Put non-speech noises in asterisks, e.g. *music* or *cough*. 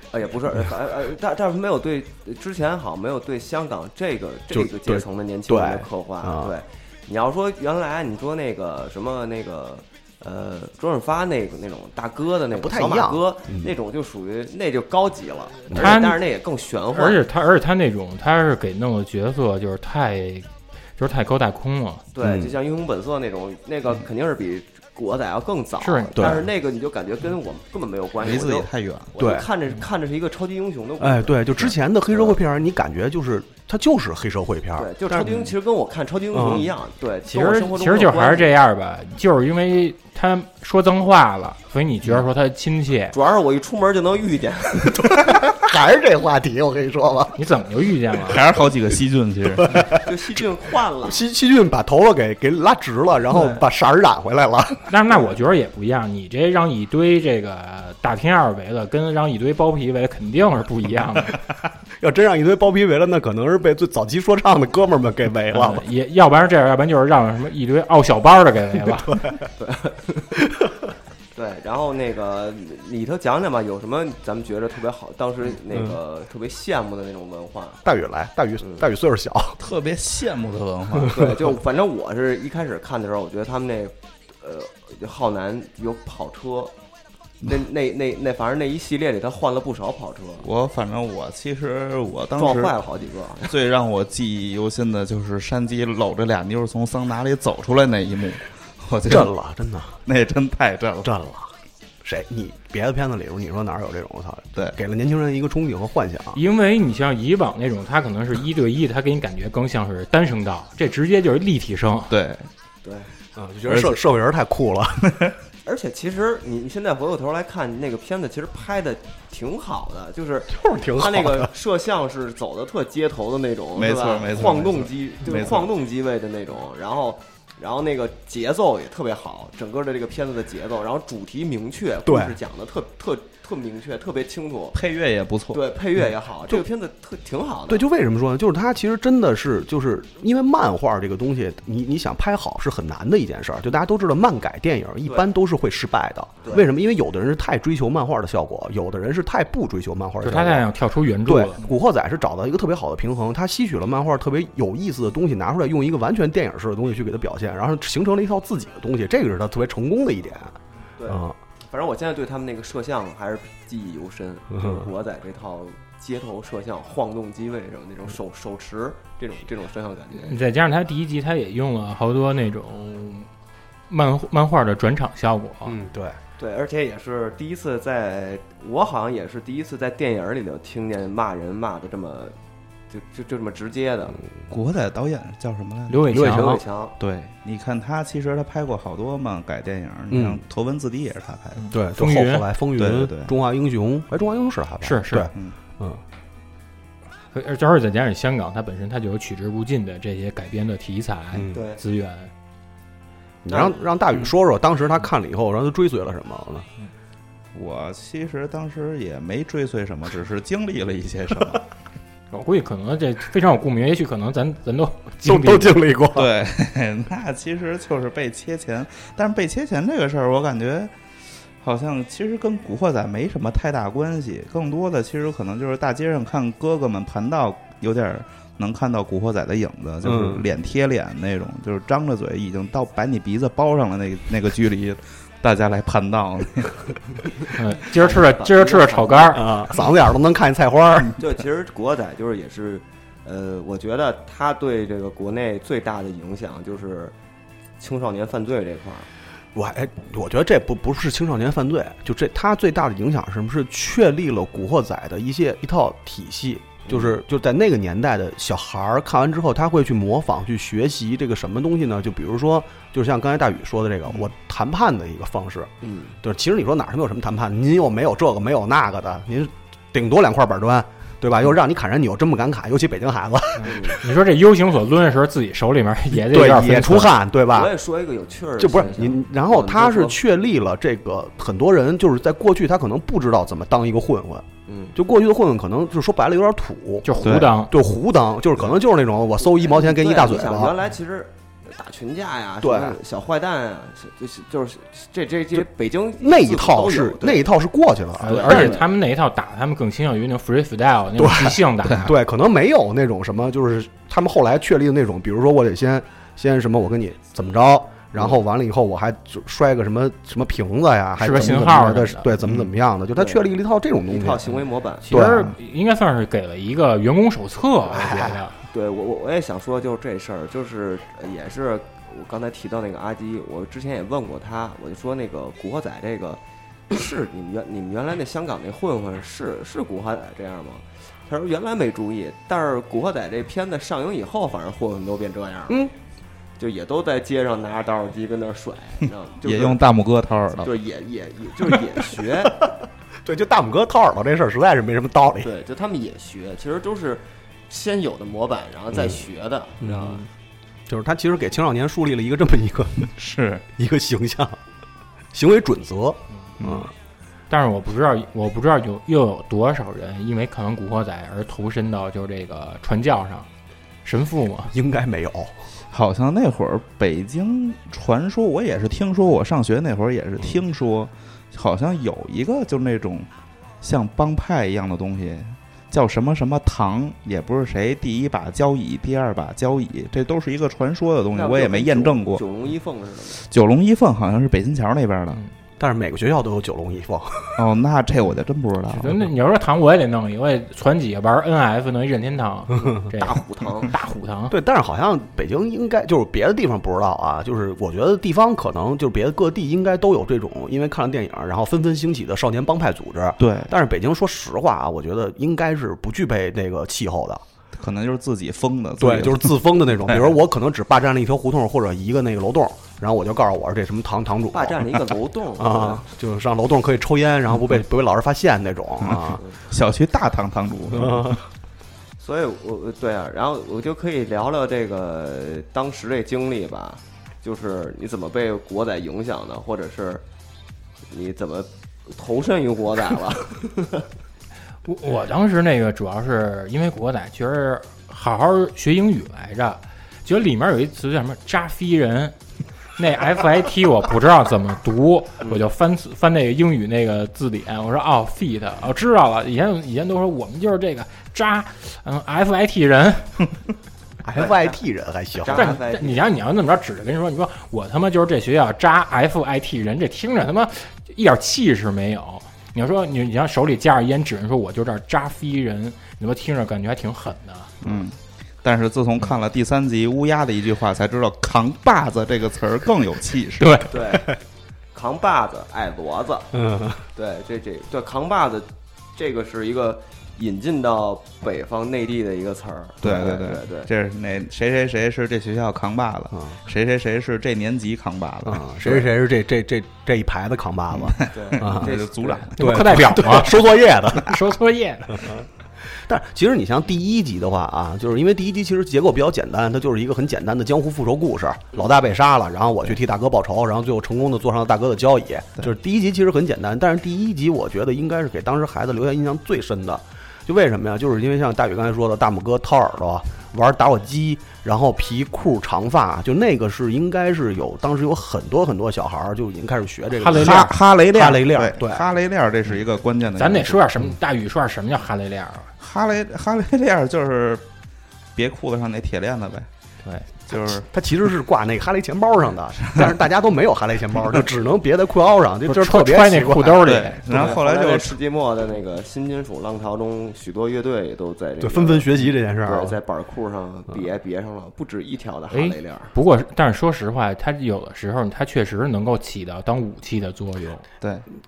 啊，也不是，反呃，但但是没有对之前好像没有对香港这个这就个阶层的年轻人的对刻画啊。对，你要说原来你说那个什么那个。呃，周润发那个那种大哥的那不种太小一马样哥嗯，那种就属于那就高级了，而且他但是那也更玄幻，而且他，而且他那种，他是给弄的角色就是太，就是太高大空了。对，嗯就像《英雄本色》那种，那个肯定是比国仔要更早，是对但是那个你就感觉跟我们根本没有关系，离自己哎我就太远了。我就对看着看着是一个超级英雄的故事，哎，对，就之前的黑社会片儿，你感觉就是它就是黑社会啊片儿，对，就超级英雄其实跟我看超级英雄一样，对，嗯其跟我实生活其中实就还是没有关系，这样吧，就是因为他说脏话了，所以你觉得嗯说他亲切，主要是我一出门就能遇见， *laughs* 还是这话题，我跟你说吧。你怎么就遇见了？ *laughs* 还是好几个西郡，其实就细菌换了，西西俊把头发给给拉直了，然后把色儿染回来了。但是那我觉得也不一样，你这让一堆这个大天二围了，跟让一堆包皮围了肯定是不一样 *laughs* 的，要真让一堆包皮围了，那可能是被最早期说唱的哥们儿们给围了嗯。也要不然这样，要不然就是让什么一堆奥小班的给围了。对，然后那个里头讲讲吧，有什么咱们觉得特别好，当时那嗯个特别羡慕的那种文化，大宇来，大宇大宇岁数小，特别羡慕的文化。 *laughs* 对， *laughs* 就反正我是一开始看的时候，我觉得他们那，呃，浩南有跑车，那那那那，反正那一系列里他换了不少跑车，我反正我其实我当撞坏时了好几个。最让我记忆犹新的就是山鸡搂着俩妞儿从桑拿里走出来那一幕，我觉 *laughs* 震得了，真的那真太震了。 *laughs* 震了。谁？你别的片子里边，你说哪儿有这种？我操！对给了年轻人一个憧憬和幻想。因为你像以往那种，他可能是一对一，他给你感觉更像是单声道，这直接就是立体声。对，对，啊，就觉得社社会人太酷了。而且其实你你现在回过头来看那个片子，其实拍的挺好的，就是就是挺好他的那个摄像是走的特街头的那种，没是吧错没错晃动机没错就是没错晃动机位的那种，然后。然后那个节奏也特别好，整个的这个片子的节奏，然后主题明确，故对事讲的特特特明确，特别清楚。配乐也不错。对，配乐也好，这个片子特挺好的。对，就为什么说呢？就是它其实真的是，就是因为漫画这个东西，你你想拍好是很难的一件事儿。就大家都知道，漫改电影一般都是会失败的。对为什么？因为有的人是太追求漫画的效果，有的人是太不追求漫画就的是效他果。太想跳出原著对，《了，古惑仔》是找到一个特别好的平衡，它吸取了漫画特别有意思的东西，拿出来用一个完全电影式的东西去给它表现，变，然后形成了一套自己的东西，这个是他特别成功的一点。对，啊，反正我现在对他们那个摄像还是记忆犹深，嗯就是国仔这套街头摄像、晃动机位什么那种手手持这种这种摄像感觉，再加上他第一集他也用了好多那种漫漫画的转场效果，嗯，对，对，而且也是第一次在，我好像也是第一次在电影里头听见骂人骂的这么就就就这么直接啊的。国仔导演叫什么来着？刘伟刘伟刘强啊伟强，对，你看他其实他拍过好多嘛改电影，你像《头文字 D》也是他拍的，对，就风后云后来风云、对对对中华英雄，哎，中华英雄是他吧？是是对嗯，嗯，而而呃再加上香港，它本身它就有取之不尽的这些改编的题材嗯对，资源。你让让大宇说说，当时他看了以后，然后他追随了什么呢？我其实当时也没追随什么，只是经历了一些什 *laughs* 么。我估计可能这非常有共鸣，也许可能咱咱都都经历都经历过，对， *laughs* 那其实就是被切钱，但是被切钱这个事儿，我感觉好像其实跟《古惑仔》没什么太大关系，更多的其实可能就是大街上看哥哥们盘道，有点儿能看到《古惑仔》的影子，就是嗯脸贴脸那种，就是张着嘴已经到把你鼻子包上了那那个距离，大家来盘道。嗯，今儿吃的今儿吃的炒肝儿，啊，嗓子眼儿都能看见菜花儿。对，其实国仔就是也是，呃，我觉得他对这个国内最大的影响就是青少年犯罪这块儿。 *laughs* 我哎，我觉得这不不是青少年犯罪，就这他最大的影响是什么？是确立了《古惑仔》的一些一套体系，就是就在那个年代的小孩儿看完之后，他会去模仿、去学习这个什么东西呢？就比如说，就是像刚才大宇说的这个，我谈判的一个方式，嗯，就是其实你说哪儿他妈有什么谈判？您又没有这个，没有那个的，您顶多两块板砖，对吧？又让你砍人，你又真不敢砍，尤其北京孩子，你说这 U 型索抡的时候，自己手里 *laughs* 面也得有对点，也分出寸，汗，对吧？我也说一个有趣儿的现象，就不是你，然嗯后他是确立了这个很多人就是在过去他可能不知道怎么当一个混混，嗯，就过去的混混可能就说白了有点土，就胡当。就胡当，就是可能就是那种我搜一毛钱给你一大嘴对你想原巴，来其实打群架呀，对什么小坏蛋呀，就是就是这这这北京那一套自古是都有那一啊套是过去呃了，而且他们那一套打，他们更倾向于那种 freestyle 那种即兴打，对，可能没有那种什么，就是他们后来确立的那种，比如说我得先先什么，我跟你怎么着。然后完了以后，我还就摔个什么什么瓶子呀，还是个怎么信号怎么什么着的，嗯的对，怎么怎么样的，就他对确立了一套这种对东一西，套行为模板。其实应该算是给了一个员工手册，我觉哎得。对我我我也想说，就是这事儿，就是呃也是我刚才提到那个阿基，我之前也问过他，我就说那个《古惑仔》这个是你们原你们原来那香港那混混是是《古惑仔》这样吗？他说原来没注意，但是《古惑仔》这片子上映以后，反正混混都变这样了，嗯，就也都在街上拿着打火机跟那儿甩，你 *laughs* 知道吗？ *laughs* 就是也用大拇哥掏耳朵就，是也也也就是也学，对，就大拇哥掏耳朵这事儿实在是没什么道理。对，就他们也学，其实都是先有的模板，然后嗯再学的，你知道吗？ *laughs* 就是他其实给青少年树立了一个这么一个是一个形象、行为准则。嗯，但是我不知道，我不知道有又有多少人因为看完《古惑仔》而投身到就这个传教上，神父嘛，应该没有。好像那会儿北京传说，我也是听说，我上学那会儿也是听说，好像有一个就那种像帮派一样的东西，叫什么什么堂，也不是谁第一把交椅，第二把交椅，这都是一个传说的东西，那我也没验证过九。龙一凤似的，九龙一凤好像是北新桥那边的，嗯但是每个学校都有九龙一凤，哦，那这我就真不知道嗯那了。你要说堂我也得弄一个，我也传几个玩 NF 弄一任天 *laughs* 堂，这大大。虎堂大虎堂，对，但是好像北京应该就是别的地方不知道啊，就是我觉得地方可能就是别的各地应该都有这种，因为看了电影，然后纷纷兴起的少年帮派组织。 *laughs* 对，但是北京，说实话啊，我觉得应该是不具备那个气候的，可能就是自己封的，自对，己就是自封的那 *laughs* 种。比如我可能只霸占了一条胡同或者一个那个楼栋，然后我就告诉我是这什么堂堂主，霸占了一个楼栋啊，，就是上楼栋可以抽烟，然后不被不被老师发现那种啊。小区大堂堂 *laughs* 主。 *laughs* 所以我我对啊，然后我就可以聊聊这个当时这经历吧，就是你怎么被国仔影响的，或者是你怎么投身于国仔了？ *laughs* 我我当时那个主要是因为《古惑仔》觉得好好学英语来着，觉得里面有一词叫什么“扎飞人”，那 F I T 我不知道怎么读，我就翻词翻那个英语那个字典，我说哦 feet，哦知道了，以前以前都说我们就是这个扎，嗯 F I T 人，还 YT 人还 *laughs* 行，渣但 FIT 但你要你要那么着指着跟你说，你说我他妈就是这学校渣 FIT 人，这听着他妈一点气势没有。你要说你你要手里架着一烟指着说我就这儿渣逼人，你他妈听着感觉还挺狠 *laughs* 的。嗯。但是自从看了第三集乌鸦的一句话，才知道“扛把子”这个词儿更有气势。对，对，扛把子矮骡子，嗯，对，这这对扛把子，这个是一个引进到北方内地的一个词儿。对对对对对，这是哪谁谁谁是这学校扛把子，啊谁谁谁是这年级扛把子啊，，谁谁谁是这这这这一排的扛把子，对啊这这是组长。那不课代表 *laughs* 吗？收作业的。收作业的，但是其实你像第一集的话啊，就是因为第一集其实结构比较简单，它就是一个很简单的江湖复仇故事，老大被杀了，然后我去替大哥报仇，然后最后成功的坐上了大哥的交椅。就是第一集其实很简单，但是第一集我觉得应该是给当时孩子留下印象最深的。就为什么呀？就是因为像大宇刚才说的，大拇哥掏耳朵，玩打火机，然后皮裤、长发，就那个是应该是有当时有很多很多小孩儿就已经开始学这个哈雷链哈哈雷链儿，哈雷链儿对哈雷链儿，这是一个关键的。咱得说点什嗯么？大宇说点什么叫哈雷链儿啊？哈雷哈雷链儿就是别裤子上那铁链子呗，对，就是它其实是挂那个哈雷钱包上的，但是大家都没有哈雷钱包，就只能别在裤腰上，就就是特穿别揣那奇怪裤兜里。对。然后后来来在就世纪末的那个新金属浪潮中，许多乐队也都在这个对，纷啊纷学习这件事儿对，在板裤上别别上了不止一条的哈雷链儿。不过，但是说实话，它有的时候它确实能够起到当武器的作用。哦对